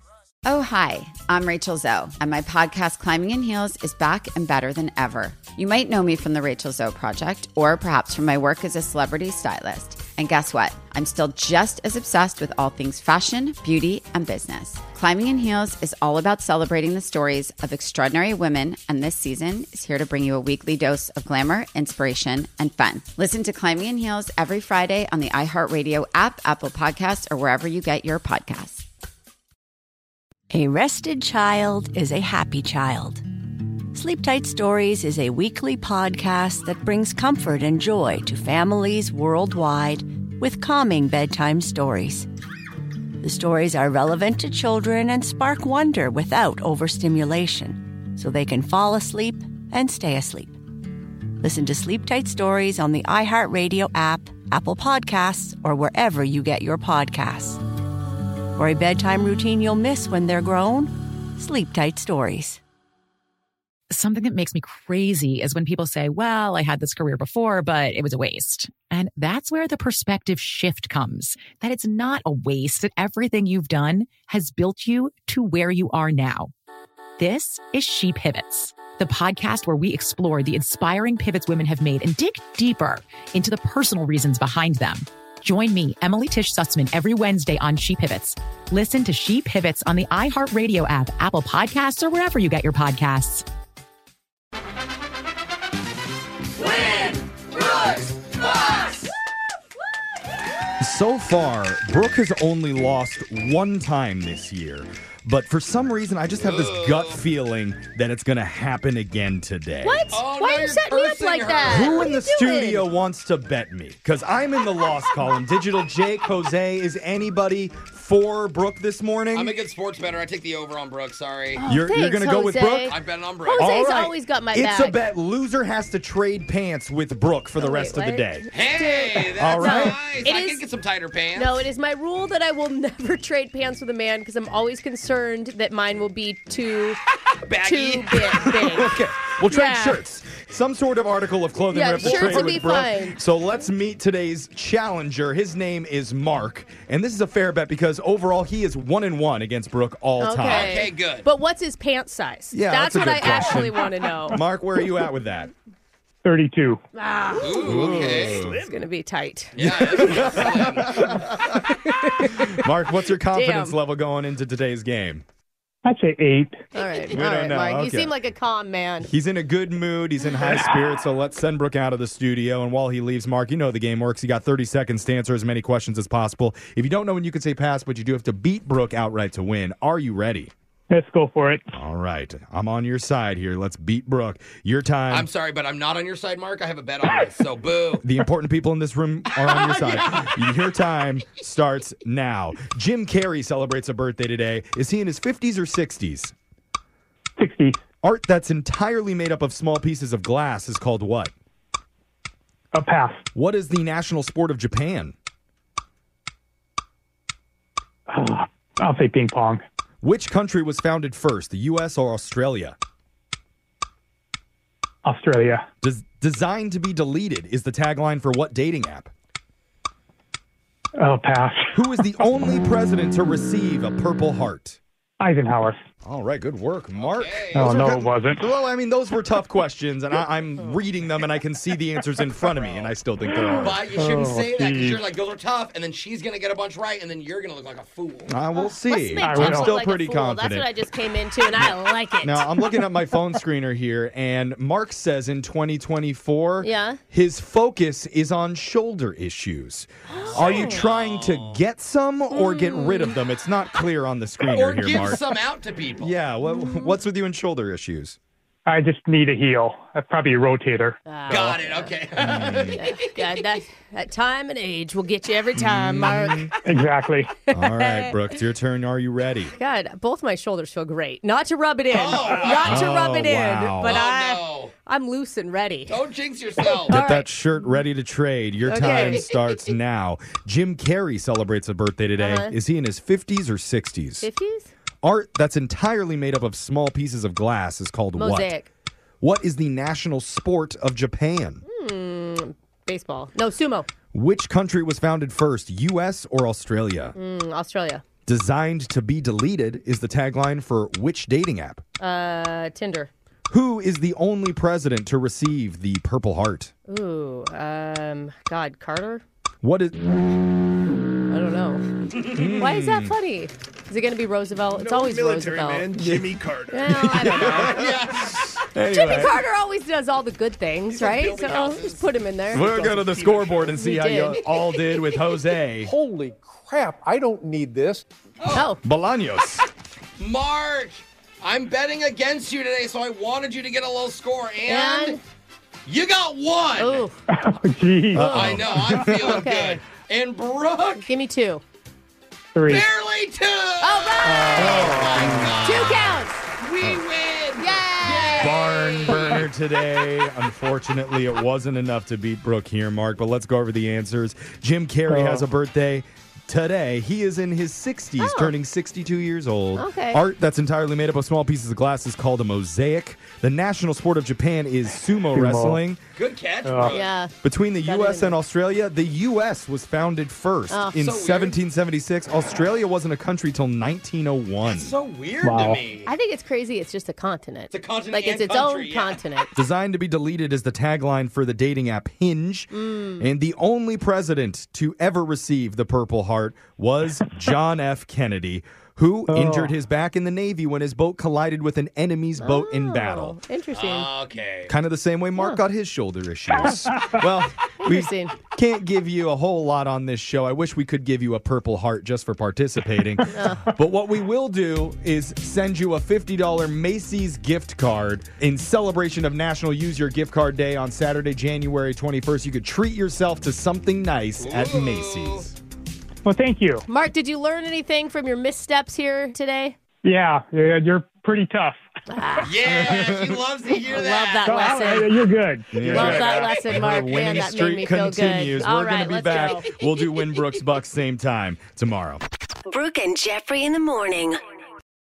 Oh, hi, I'm Rachel Zoe, and my podcast, Climbing in Heels, is back and better than ever. You might know me from the Rachel Zoe Project, or perhaps from my work as a celebrity stylist. And guess what? I'm still just as obsessed with all things fashion, beauty, and business. Climbing in Heels is all about celebrating the stories of extraordinary women, and this season is here to bring you a weekly dose of glamour, inspiration, and fun. Listen to Climbing in Heels every Friday on the iHeartRadio app, Apple Podcasts, or wherever you get your podcasts. A rested child is a happy child. Sleep Tight Stories is a weekly podcast that brings comfort and joy to families worldwide with calming bedtime stories. The stories are relevant to children and spark wonder without overstimulation, so they can fall asleep and stay asleep. Listen to Sleep Tight Stories on the iHeartRadio app, Apple Podcasts, or wherever you get your podcasts. For a bedtime routine you'll miss when they're grown, Sleep Tight Stories. Something that makes me crazy is when people say, Well, I had this career before, but it was a waste. And that's where the perspective shift comes that it's not a waste, that everything you've done has built you to where you are now. This is She Pivots, the podcast where we explore the inspiring pivots women have made and dig deeper into the personal reasons behind them. Join me, Emily Tish Sussman, every Wednesday on She Pivots. Listen to She Pivots on the iHeartRadio app, Apple Podcasts, or wherever you get your podcasts. So far, Brooke has only lost one time this year, but for some reason, I just have this gut feeling that it's going to happen again today. What? Oh, Why are you setting me up like that? Who What in are the you doing? studio wants to bet me? Because I'm in the loss column. Digital Jake, Jose, is anybody for Brooke this morning? I'm a good sports better. I take the over on Brooke. Sorry. you're you're Oh, thanks, going to go with Jose. Brooke? I bet on Brooke. Jose's All right. always got my it's back. a bet. Loser has to trade pants with Brooke for the rest of the what? day. Hey, that's All right. nice. It I is- can get some tighter pants. No, it is my rule that I will never trade pants with a man because I'm always concerned that mine will be too baggy. too big. big. Okay, we'll trade Yeah. shirts. Some sort of article of clothing Yeah, we have to shirts trade will with be Brooke. fine. So let's meet today's challenger. His name is Mark, and this is a fair bet because overall he is one and one against Brooke all time. Okay, good. But what's his pants size? Yeah, that's that's, a what good I question. actually want to know. Mark, where are you at with that? 32. Ooh, okay. It's Ah, gonna be tight. Yeah, that's nice. Mark, what's your confidence Damn. level going into today's game? I'd say eight. All right, We all don't right, know. Mark. You Okay. seem like a calm man. He's in a good mood. He's in high spirits. So let's send Brooke out of the studio. And while he leaves, Mark, you know the game works. You got 30 seconds to answer as many questions as possible. If you don't know when you can say pass, but you do have to beat Brooke outright to win. Are you ready? Let's go for it. All right. I'm on your side here. Let's beat Brooke. Your time. I'm sorry, but I'm not on your side, Mark. I have a bet on this, so boo. the important people in this room are on your side. Your time starts now. Jim Carrey celebrates a birthday today. Is he in his 50s or 60s? 60. Art that's entirely made up of small pieces of glass is called what? A pass. What is the national sport of Japan? Uh, I'll say ping pong. Which country was founded first, the US or Australia? Australia. Des- designed to be deleted is the tagline for what dating app? Oh, pass. Who is the only president to receive a Purple Heart? Eisenhower. All right, good work, Mark. Oh, Those no, were it wasn't. Well, I mean, those were tough questions, and I, I'm reading them, and I can see the answers in front of me, and I still think they're all right. But you shouldn't Oh, say that because geez. you're like, those are tough, and then she's going to get a bunch right, and then you're going to look like a fool. I will Let's see. make I Jim will. I'm look still like a pretty fool. That's what I confident. just came into, and I like it. Now, I'm looking at my phone screener here, and Mark says in 2024, Yeah? his focus is on shoulder issues. Are you trying to get some or get rid Mm. of them? It's not clear on the screener Or here, give Mark. some out to people. Mm-hmm. Yeah, what, what's with you and shoulder issues? I just need a heel. That's probably a rotator. Ah, Got it. Okay. Mm. yeah, yeah, that, that time and age will get you every time, Mark. Exactly. All right, Brooke, it's your turn. Are you ready? God, both my shoulders feel great. Not to rub it in. Not to rub it Oh, in. wow. But oh I, no! I'm loose and ready. Don't jinx yourself. Get right. that shirt ready to trade. Your Okay. time starts now. Jim Carrey celebrates a birthday today. Uh-huh. Is he in his 50s or 60s? 50s? Art that's entirely made up of small pieces of glass is called Mosaic. what? What is the national sport of Hmm. Japan? Baseball. No, sumo. Which country was founded first, US or Australia? Mm, Australia. Designed to be deleted is the tagline for which dating app? Uh, Tinder. Who is the only president to receive the Purple Heart? Ooh, um, God, Carter? What is I don't know. Why is that funny? Is it going to be Roosevelt? It's always military Roosevelt. man, Jimmy Carter. No, I don't know. Jimmy anyway? Carter always does all the good things, right? So just put him in there. We'll go to the scoreboard and see We how you did. all did with Jose Holy crap! I don't need this. Oh, Bolaños. Mark, I'm betting against you today, so I wanted you to get a low score, and, And- you got one. ooh, Gee, I know. I'm feeling Okay. good. And Brooke, give me two. three. barely two. All Oh, right, my two God. counts. We win. Yay! Barn burner today. Unfortunately, it wasn't enough to beat Brooke here, Mark, but let's go over the answers. Jim Carrey Oh. has a birthday today. He is in his 60s, Oh. turning 62 years old. Okay. Art that's entirely made up of small pieces of glass is called a mosaic. The national sport of Japan is sumo, Sumo. wrestling. Good catch, Brooke. Yeah. Between the Got it U.S. in and Australia, the U.S. was founded first Oh. in So weird. 1776. Australia wasn't a country till 1901. That's so weird Wow. to me. I think it's crazy. It's just a continent. It's a continent Like it's and its country, own yeah. continent. Designed to be deleted is the tagline for the dating app Hinge. Mm. And the only president to ever receive the Purple Heart was John F. Kennedy, who Oh. injured his back in the Navy when his boat collided with an enemy's boat in battle. Oh, Interesting. Uh, Okay. Kind of the same way Mark got his shoulder issues. well, we Interesting. can't give you a whole lot on this show. I wish we could give you a purple heart just for participating. but what we will do is send you a $50 Macy's gift card in celebration of National Use Your Gift Card Day on Saturday, January 21st. You could treat yourself to something nice at Ooh. Macy's. Well, thank you. Mark, did you learn anything from your missteps here today? Yeah, yeah, you're pretty tough. Yeah, she loves to hear Love that. that Oh, I- lesson. you're good. Yeah. Love that lesson, The Mark. Man, winning that made me streak feel continues. good. We're All going right, to be let's back. go. We'll do Win Brooks Bucks same time tomorrow. Brooke and Jeffrey in the morning.